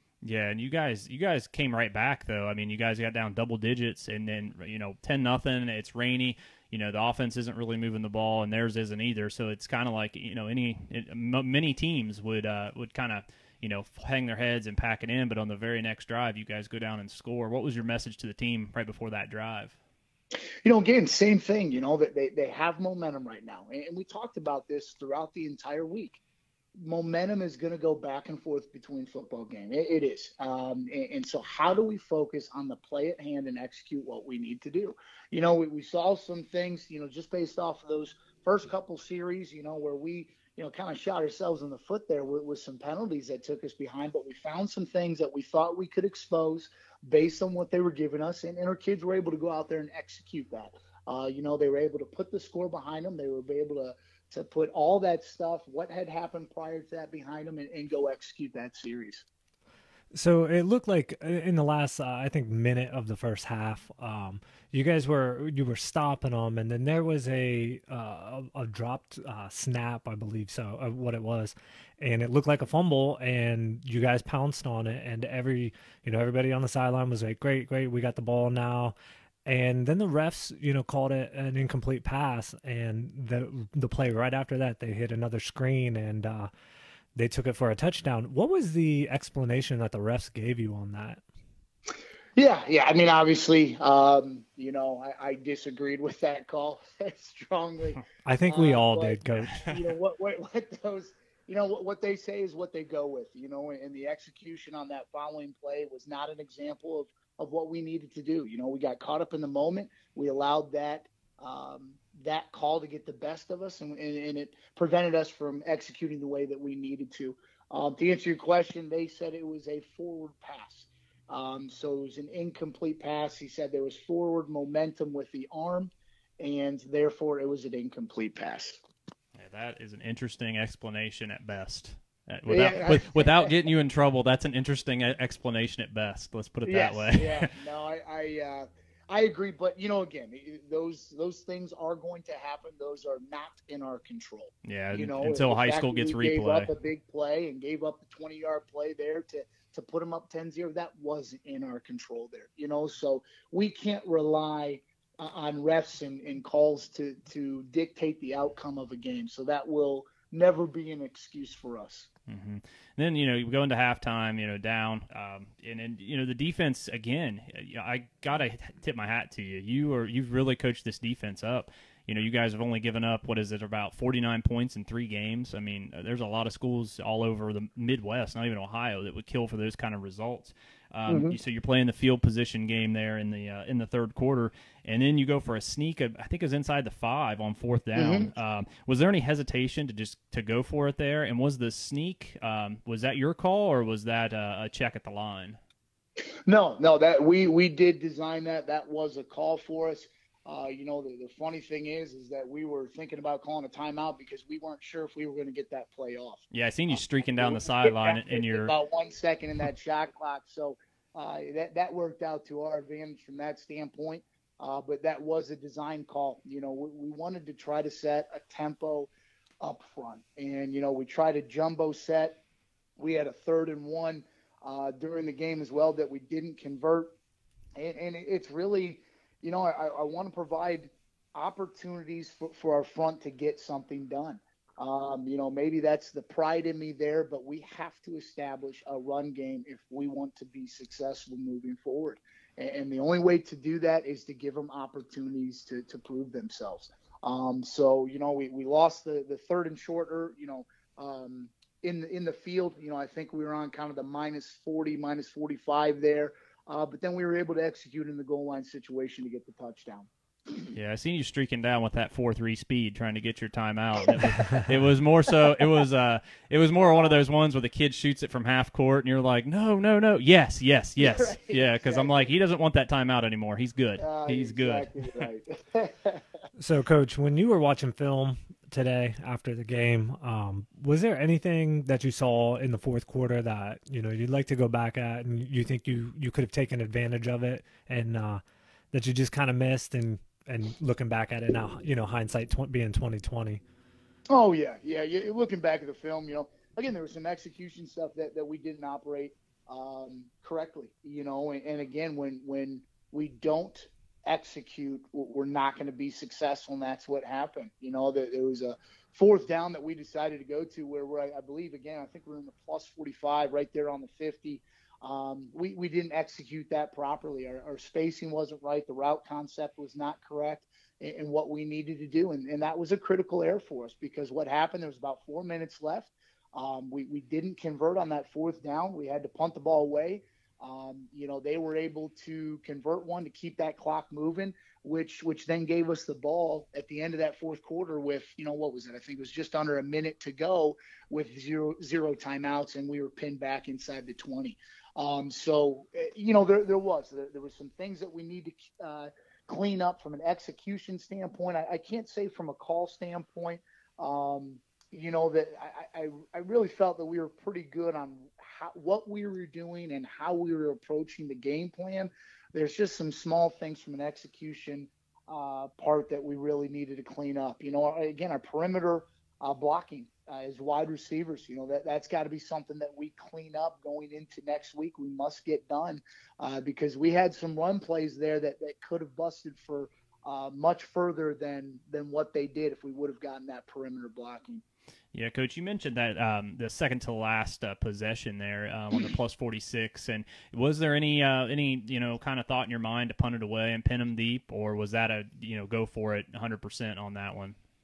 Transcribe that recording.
Yeah, and you guys, you guys came right back though. I mean, you guys got down double digits, and then you know ten nothing. It's rainy. You know the offense isn't really moving the ball, and theirs isn't either. So it's kind of like you know any it, many teams would uh, would kind of you know, hang their heads and pack it in. But on the very next drive, you guys go down and score. What was your message to the team right before that drive? You know, again, same thing. You know that they they have momentum right now, and we talked about this throughout the entire week. Momentum is going to go back and forth between football game. it, it is, um, and, and, so how do we focus on the play at hand and execute what we need to do? You know, we, we saw some things. You know, just based off of those first couple series. You know, where we you know, kind of shot ourselves in the foot there with, with, some penalties that took us behind. But we found some things that we thought we could expose based on what they were giving us, and, and our kids were able to go out there and execute that. Uh, you know, they were able to put the score behind them. They were able to to put all that stuff, what had happened prior to that, behind them, and, and go execute that series. So it looked like uh, in the last, uh, I think, minute of the first half, um, you guys were you were stopping them, and then there was a uh, a, dropped uh, snap, I believe so, uh, what it was, and it looked like a fumble, and you guys pounced on it, and every you know everybody on the sideline was like, "Great, great, we got the ball now." And then the refs, you know, called it an incomplete pass, and the the play right after that, they hit another screen, and uh, they took it for a touchdown. What was the explanation that the refs gave you on that? Yeah, yeah. I mean, obviously, um, you know, I, I, disagreed with that call strongly. I think we uh, all but, did, Coach. You know what, what, what those, you know, what, what they say is what they go with. You know, and the execution on that following play was not an example of of what we needed to do. You know, we got caught up in the moment. We allowed that um, that call to get the best of us, and, and, and, it prevented us from executing the way that we needed to. Um, to answer your question, they said it was a forward pass. Um, so it was an incomplete pass. He said there was forward momentum with the arm, and therefore it was an incomplete pass. Yeah, that is an interesting explanation at best. Uh, without, yeah, with, without getting you in trouble, that's an interesting explanation at best. Let's put it yes, that way. yeah, no, I, I uh, I agree, but you know, again, those those things are going to happen. Those are not in our control. Yeah, you know, until high school gets replay. Gave up a big play and gave up the 20 yard play there to to put them up 10-0. That wasn't in our control there. You know, so we can't rely uh, on refs and, and calls to to dictate the outcome of a game. So that will never be an excuse for us. Mm-hmm. Then you know you go into halftime, you know down, um, and and you know the defense again. I gotta tip my hat to you. You are you've really coached this defense up. You know, you guys have only given up what is it about 49 points in three games. I mean, there's a lot of schools all over the Midwest, not even Ohio, that would kill for those kind of results. Um, mm-hmm. So you're playing the field position game there in the uh, in the third quarter, and then you go for a sneak. Of, I think it was inside the five on fourth down. Mm-hmm. Um, was there any hesitation to just to go for it there? And was the sneak um, was that your call or was that uh, a check at the line? No, no, that we we did design that. That was a call for us. Uh, you know, the, the funny thing is, is that we were thinking about calling a timeout because we weren't sure if we were going to get that play off. Yeah, I seen you streaking uh, down the sideline in your about one second in that shot clock. So uh, that that worked out to our advantage from that standpoint. Uh, but that was a design call. You know, we, we, wanted to try to set a tempo up front, and you know, we tried a jumbo set. We had a third and one uh, during the game as well that we didn't convert, and, and it's really, you know, I, I want to provide opportunities for, for our front to get something done. Um, you know, maybe that's the pride in me there, but we have to establish a run game if we want to be successful moving forward. And, and the only way to do that is to give them opportunities to, to prove themselves. Um, so, you know, we, we lost the, the third and shorter, you know, um, in in the field, you know, I think we were on kind of the minus 40, minus 45 there. Uh, but then we were able to execute in the goal line situation to get the touchdown. Yeah, I seen you streaking down with that four three speed, trying to get your timeout. It was, it was more so. It was uh, it was more one of those ones where the kid shoots it from half court, and you're like, no, no, no, yes, yes, yes, right, yeah, because exactly. I'm like, he doesn't want that timeout anymore. He's good. Uh, He's exactly good. Right. so, coach, when you were watching film today after the game, um, was there anything that you saw in the fourth quarter that you know you'd like to go back at, and you think you you could have taken advantage of it, and uh, that you just kind of missed and and looking back at it now, you know, hindsight tw- being twenty twenty. Oh yeah, yeah. You're looking back at the film, you know, again there was some execution stuff that, that we didn't operate um, correctly, you know, and, and, again when when we don't execute, we're not going to be successful, and that's what happened. You know, there, there was a fourth down that we decided to go to where we're, I believe, again, I think we're in the plus 45 right there on the 50. Um, we, we didn't execute that properly. Our, our, spacing wasn't right. The route concept was not correct in what we needed to do. And, and, that was a critical error for us because what happened, there was about four minutes left. Um, we, we didn't convert on that fourth down. We had to punt the ball away. Um, you know, they were able to convert one to keep that clock moving, which which then gave us the ball at the end of that fourth quarter with, you know, what was it? I think it was just under a minute to go with zero zero timeouts, and we were pinned back inside the 20. Um, so, eh, you know, there, there was there, there was some things that we need to uh, clean up from an execution standpoint. I, I, can't say from a call standpoint. Um, you know that I, I, I really felt that we were pretty good on how, what we were doing and how we were approaching the game plan. There's just some small things from an execution uh, part that we really needed to clean up. You know, again, our perimeter uh, blocking uh, as wide receivers. You know that that's got to be something that we clean up going into next week. We must get done uh, because we had some run plays there that that could have busted for uh, much further than than what they did if we would have gotten that perimeter blocking. Yeah, coach, you mentioned that um, the second to last uh, possession there um, on the plus forty six, and was there any uh, any you know kind of thought in your mind to punt it away and pin them deep, or was that a you know go for it one hundred percent on that one?